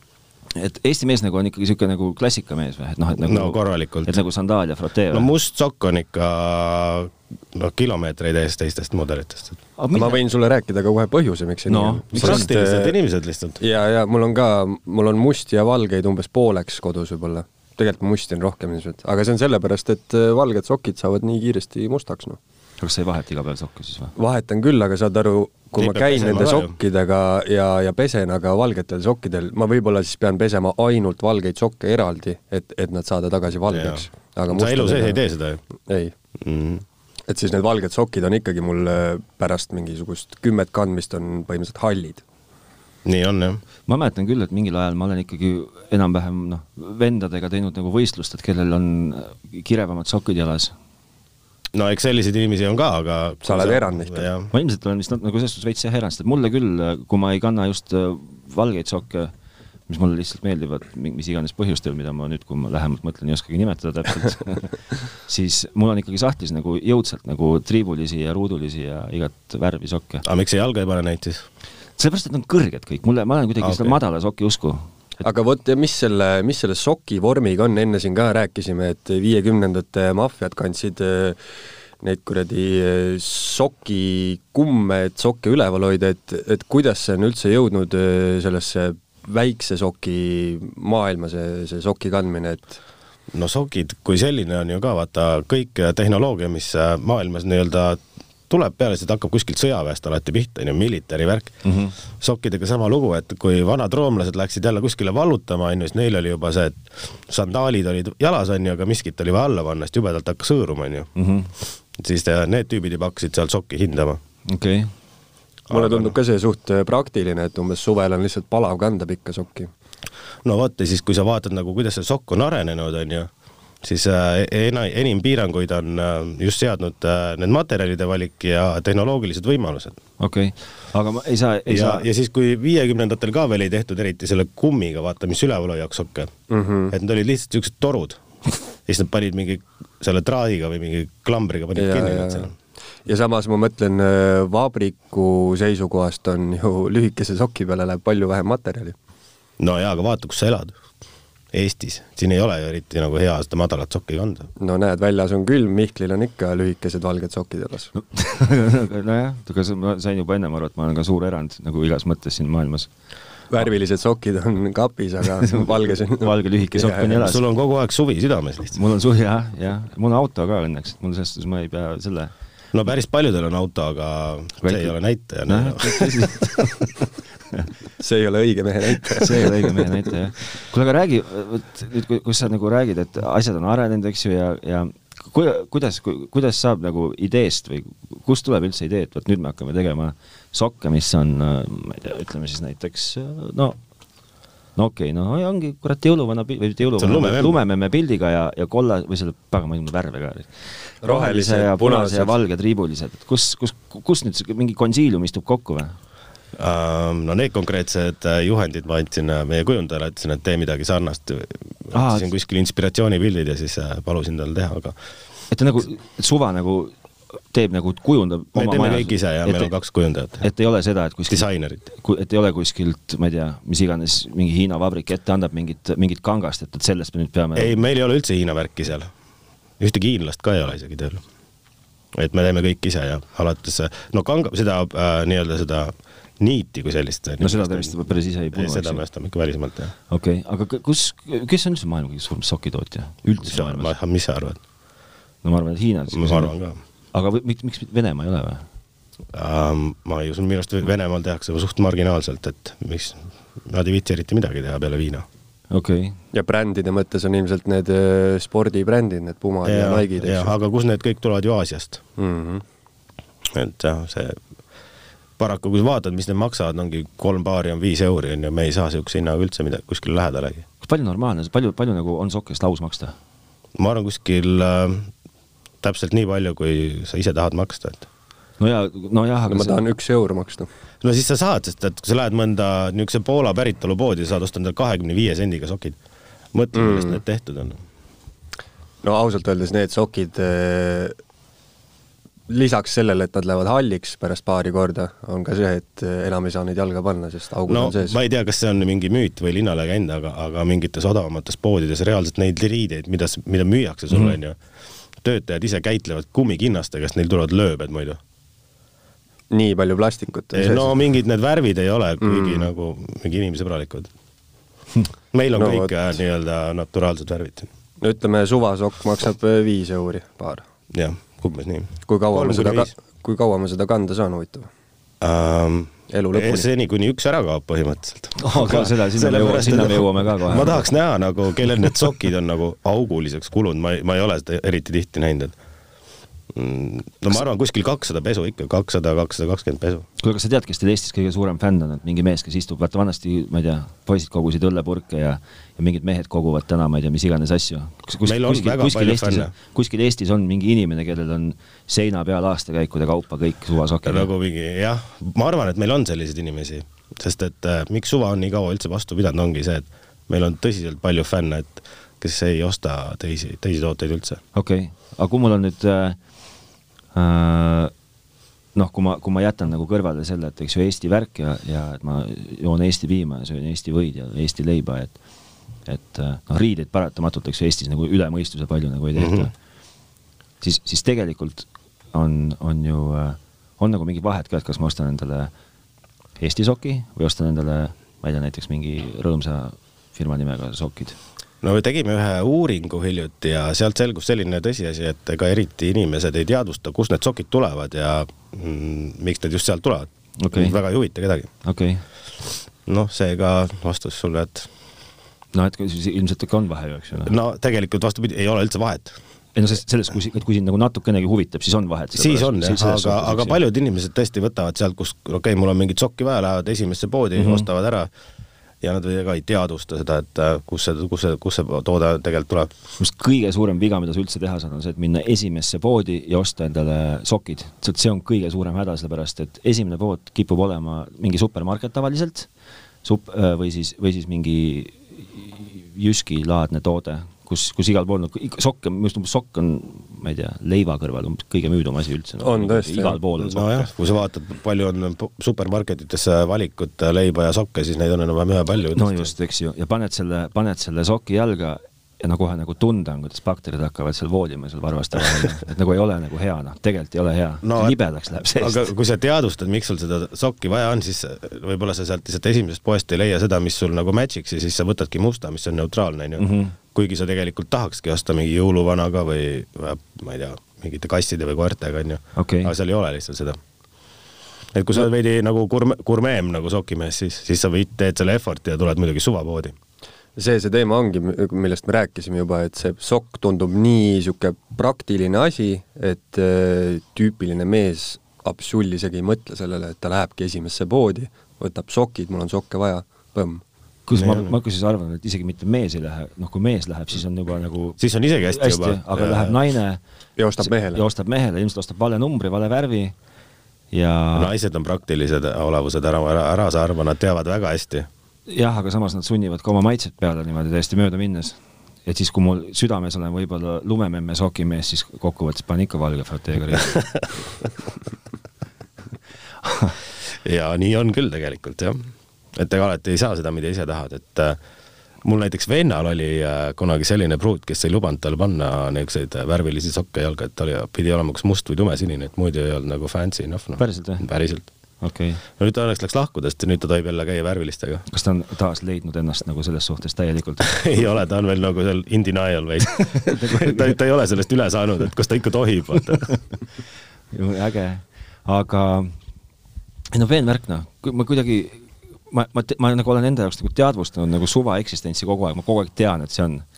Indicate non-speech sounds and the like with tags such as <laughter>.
et Eesti mees nagu on ikkagi niisugune nagu klassikamees või , et noh , et nagu No korralikult. et nagu sandaal ja frotee no või no, ? must sokk on ikka noh , kilomeetreid ees teistest mudelitest . ma võin sulle rääkida ka kohe põhjuse , miks see No, nii on . äh, praktilised inimesed lihtsalt . ja , ja mul on ka , mul on musti ja valgeid umbes pooleks kodus võib-olla . tegelikult ma musti on rohkem ilmselt , aga see on sellepärast , et äh, valged sokid saavad nii kiiresti mustaks , noh . kas sa ei vaheta iga päev sokke siis või ? vahetan küll , aga saad aru , kui ma Neid peab käin pesema ka nende ju. sokkidega ja , ja pesen aga valgetel sokkidel , ma võib-olla siis pean pesema ainult valgeid sokke eraldi , et , et nad saada tagasi valgeks . sa elu sees ei tee seda ju ei , mm. ? et siis need valged sokid on ikkagi mul äh, pärast mingisugust kümmet kandmist on põhimõtteliselt hallid . nii on jah . ma mäletan küll , et mingil ajal ma olen ikkagi enam-vähem noh , vendadega teinud nagu võistlust , et kellel on äh, kirevamad sokid jalas . no eks selliseid inimesi on ka , aga . Sa oled erand lihtsalt. jah , ma ilmselt olen vist nat- nagu selles suhtes veits jah erand , sest et mulle küll , kui ma ei kanna just äh, valgeid sokke , mis mulle lihtsalt meeldivad mi- mis iganes põhjustel , mida ma nüüd , kui ma lähemalt mõtlen , ei oskagi nimetada täpselt , siis mul on ikkagi sahtlis nagu jõudsalt nagu triibulisi ja ruudulisi ja igat värvi sokke . aga miks sa jalga ei pane neid siis ? sellepärast , et nad on kõrged kõik , mulle , ma olen kuidagi okay. Okei. seda madala soki usku . aga vot , mis selle , mis selle soki vormiga on , enne siin ka rääkisime , et viiekümnendate maffiad kandsid äh, neid kuradi äh, sokikumme , et sokke üleval hoida , et , et kuidas see on üldse jõudnud äh, sellesse väikse soki maailma , see , see soki kandmine , et no sokid kui selline on ju ka vaata kõik äh, tehnoloogia , mis äh, maailmas nii-öelda tuleb peale , see hakkab kuskilt sõjaväest alati pihta , onju , military värk mm . Mhm. -hmm. sokkidega sama lugu , et kui vanad roomlased läksid jälle kuskile vallutama , onju , siis neil oli juba see , et sandaalid olid jalas , onju , aga miskit oli vaja alla panna , sest jubedalt hakkas hõõruma , onju . Mhm. siis te, need tüübid juba hakkasid seal sokki hindama . okei , mulle tundub ka see suht äh, praktiline , et umbes suvel on lihtsalt palav kanda pikka sokki . no vot , ja siis kui sa vaatad nagu , kuidas see sokk on arenenud , on ju , siis äh, ena- , enim piiranguid on äh, just seadnud äh, need materjalide valik ja tehnoloogilised võimalused . okei , aga ma ei saa , ei ja saa ,, ja siis , kui viiekümnendatel ka veel ei tehtud eriti selle kummiga , vaata , mis üleval hoiaks sokke Mhm. mm , -hmm. et need olid lihtsalt niisugused torud ja siis nad panid mingi selle traadiga või mingi klambriga panid ja , kinni ja nad seal ., ja samas ma mõtlen , vabriku seisukohast on ju <laughs> lühikese soki peale läheb palju vähem materjali . no jaa , aga vaata , kus sa elad . Eestis , siin ei ole ju eriti nagu hea seda madalat sokki kanda . no näed , väljas on külm , Mihklil on ikka lühikesed valged sokid jalas . <laughs> nojah , aga sa- ma sain juba ennem aru , et ma olen ka suur erand nagu igas mõttes siin maailmas . värvilised sokid on <laughs> kapis , aga <laughs> valges on Valge lühike <laughs> sokk Ja, on ja. jalas. sul on kogu aeg suvi südames lihtsalt . mul on suvi jah , jah , mul on auto ka õnneks , et mul selles suhtes ma ei pea selle . no päris paljudel on auto , aga see ei ole näitaja Nojah, no. . <laughs> see ei ole õige mehe näitaja . <laughs> see ei ole õige mehe näitaja jah . kuule , aga räägi , vot nüüd , kus sa nagu räägid , et asjad on arenenud , eks ju , ja , ja kui, kuidas , kuidas saab nagu ideest või kust tuleb üldse idee , et vot nüüd me hakkame tegema sokke , mis on , ma ei tea , ütleme siis näiteks no no okei okay, , no ongi kurat jõuluvana pi- või mitte See on jõuluvana , lumememm. lumemeemme pildiga ja , ja kolla või selle , pagan , ma ei tea värve ka . rohelise ja Rohelised, punase ja punased. valge triibulised , et kus , kus , kus nüüd sihuke mingi konsiilium istub kokku või ? no need konkreetsed äh, juhendid ma andsin äh, meie kujundajale , ütlesin , et tee midagi sarnast . Aa, otsisin et- kuskil inspiratsioonipildid ja siis äh, palusin tal teha , aga et ta nagu et suva nagu teeb nagu , kujundab me teeme maja- kõik ise ja et, meil on kaks kujundajat , et ei ole seda , et kuskil , disainerit . et ei ole kuskilt , ma ei tea , mis iganes mingi Hiina vabrik ette annab mingit , mingit kangast , et , et sellest me nüüd peame . ei , meil ei ole üldse Hiina värki seal . ühtegi hiinlast ka ei ole isegi tööl . et me teeme kõik ise ja alates , no kanga , seda äh, nii-öelda seda niiti kui sellist . no seda te vist päris ise ei punu , eks seda me ju . ostame ikka välismaalt jah . okei , aga k- kus , kes on üldse maailma kõige suurem sokitootja ? üldse maailmas ? mis sa arvad ? no ma arvan , et Hiina . ma arvan ka . aga või- miks , miks Venemaa ei ole või ? Ähm, ma ei usu , minu arust Venemaal tehakse juba suht marginaalselt , et miks , nad ei viitsi eriti midagi teha peale viina . okei okay. , ja brändide mõttes on ilmselt need öö, spordibrändid , need Pumad ja, ja Nike'id , eks ju . Mhm. aga kus need kõik tulevad ju Aasiast , Mm -hmm. et jah , see paraku kui vaatad, mis need maksavad, ongi kolm paari on viis euri onju, me ei saa siukse hinnaga üldse midagi kuskil lähedalegi. palju normaalne , palju , palju nagu on sokkist laus maksta ? ma arvan , kuskil äh, täpselt nii palju , kui sa ise tahad maksta , et no ja , nojah , aga ma tahan üks eur maksta . no siis sa saad , sest et kui sa lähed mõnda niisuguse Poola päritolu poodi , saad osta endale kahekümne viie sendiga sokid . mõtle mm. , millest need tehtud on . no ausalt öeldes need sokid eh, lisaks sellele , et nad lähevad halliks pärast paari korda , on ka see , et eh, enam ei saa neid jalga panna , sest augud no on sees ma . ei tea , kas see on mingi müüt või linnalegend , aga , aga mingites odavamates poodides reaalselt neid riideid , mida , mida müüakse sulle Mhm. onju mm. , töötajad ise käitlevad kummikinnastega , sest neil tulevad lööbed muidu . nii palju plastikut on sees Eh, no . mingid need värvid ei ole Mhm. kuigi mm. nagu mingi <laughs> inimsõbralikud . meil on No no, kõik vot. äh, nii-öelda naturaalsed värvid . no ütleme , suvasokk maksab eh, viis euri paar . jah , umbes nii kui kaua Kolm ma seda kuni , kui kaua ma seda kanda saan , huvitav ? ähm, . Elu lõpuni. seni , kuni üks ära kaob <laughs> põhimõtteliselt . Oh, ka seda- sinna me jõuame- sinna me jõuame ka kohe. ma tahaks näha nagu , kellel need sokid on nagu auguliseks kulunud , ma ei , ma ei ole seda eriti tihti näinud , et mm, no ma arvan , kuskil kakssada pesu ikka , kakssada , kakssada kakskümmend pesu . kuule , kas sa tead , kes teil Eestis kõige suurem fänn on , et mingi mees , kes istub , vaata vanasti , ma ei tea , poisid kogusid õllepurke ja , ja mingid mehed koguvad täna , ma ei tea , mis iganes asju . Meil on väga palju fänne. kuskil Eestis on mingi inimene , kellel on seina peal aastakäikude kaupa kõik suvasokid . nagu mingi jah , ma arvan , et meil on selliseid inimesi , sest et äh, miks suva on nii kaua üldse vastu pidanud , ongi see , et meil on tõsiselt palju fänne , et kes ei osta teisi , teisi tooteid üldse . okei okay. , aga kui mul on nüüd äh, äh, noh , kui ma , kui ma jätan nagu kõrvale selle , et eks ju Eesti värk ja , ja et ma joon Eesti piima ja söön Eesti võid ja Eesti leiba , et et äh, noh , riideid paratamatult , eks ju Eestis nagu üle mõistuse palju nagu ei tehta mm . -hmm. siis , siis tegelikult on , on ju , on nagu mingi vahet ka , et kas ma ostan endale Eesti soki või ostan endale , ma ei tea , näiteks mingi rõõmsa firma nimega sokid . no me tegime ühe uuringu hiljuti ja sealt selgus selline tõsiasi , et ega eriti inimesed ei teadvusta , kust need sokid tulevad ja mm, miks need just sealt tulevad Okei. Neid väga ei huvita kedagi . okei okay. , noh , seega vastus sulle , et no et siis ilmselt ikka on vahe ju , eks ju noh. no tegelikult vastupidi , ei ole üldse vahet . ei no sest selles , kui , et kui sind nagu natukenegi huvitab , siis on vahet . siis on jah , aga , aga . paljud inimesed tõesti võtavad sealt , kus okei okay, , mul on mingit sokki vaja , lähevad esimesse poodi mm , -hmm. ostavad ära ja nad ega ei teadvusta seda , et äh, kus see , kus see , kus see toode tegelikult tuleb . minu arust kõige suurem viga , mida sa üldse teha saad , on see , et minna esimesse poodi ja osta endale sokid . sealt see on kõige suurem häda , sellepärast et esimene pood kipub olema mingi supermarket tavaliselt , sup- äh, või siis , või siis mingi jüskilaadne toode , kus , kus igal pool nagu ikka- sokke , minu arust umbes sokk on , ma ei tea , leiva kõrval umbes kõige müüdum asi üldse . On tõesti, igal jah. pool on sokke nojah , kui sa vaatad , palju on po- supermarketites valikut leiba ja sokke , siis neid on enam-vähem ühepalju . no just , eks ju , ja paned selle , paned selle soki jalga ja no kohe nagu tunda on , kuidas bakterid hakkavad seal voolima seal varvaste vahel , et nagu ei ole nagu hea , noh , tegelikult ei ole hea no, , libedaks läheb seest aga aga... . kui sa teadvustad , miks sul seda sokki vaja on , siis võib-olla sa sealt lihtsalt esimesest poest ei leia seda , mis sul nagu match'iks ja siis sa võtadki musta , mis on neutraalne , Mhm. onju . kuigi sa tegelikult tahakski osta mingi jõuluvanaga või , ma ei tea , mingite kasside või koertega , onju . Okei. aga seal ei ole lihtsalt seda . et kui sa oled veidi nagu gurme- , gurmeem nagu sokimees , siis , siis sa võid , teed selle effort'i ja tuled muidugi suvapoodi . see , see teema ongi , millest me rääkisime juba , et see sokk tundub nii niisugune praktiline asi , et äh, tüüpiline mees absull isegi ei mõtle sellele , et ta lähebki esimesse poodi , võtab sokid , mul on sokke vaja , põmm . kus ma , ma kusjuures arvan , et isegi mitte mees ei lähe , noh , kui mees läheb , siis on juba nagu siis on isegi hästi, hästi , juba . aga läheb naine ja ostab mehele ja . ostab mehele , ilmselt ostab vale numbri , vale värvi ja no, naised on praktilised olevused , ära , ära , ära sa arva , nad teavad väga hästi . jah , aga samas nad sunnivad ka oma maitset peale niimoodi täiesti mööda minnes . et siis , kui mul südames olen võib-olla lumememme sokimees , siis kokkuvõttes panen ikka valge frateega riiet . ja nii on küll tegelikult jah . et ega alati ei saa seda , mida ise tahad , et äh, mul näiteks vennal oli äh, kunagi selline pruut , kes ei lubanud tal panna niisuguseid äh, värvilisi sokke jalga , et tal oli- pidi olema kas must või tumesinine , et muidu ei olnud nagu fancy enough no. . Päriselt või? päriselt . okei okay. , no nüüd ta õnneks läks lahku tast ja nüüd ta tohib jälle käia värvilistega . <laughs> kas ta on taas leidnud ennast nagu selles suhtes täielikult ? ei ole , ta on veel nagu seal in denial veits . <laughs> ta , ta ei ole sellest üle saanud , et kas ta ikka tohib , vaata . äge , aga ei no veenvärk noh , ma kuidagi ma, ma, ma nagu olen enda jaoks nagu teadvustanud nagu suva eksistentsi kogu aeg, ma kogu aeg tean, et see on.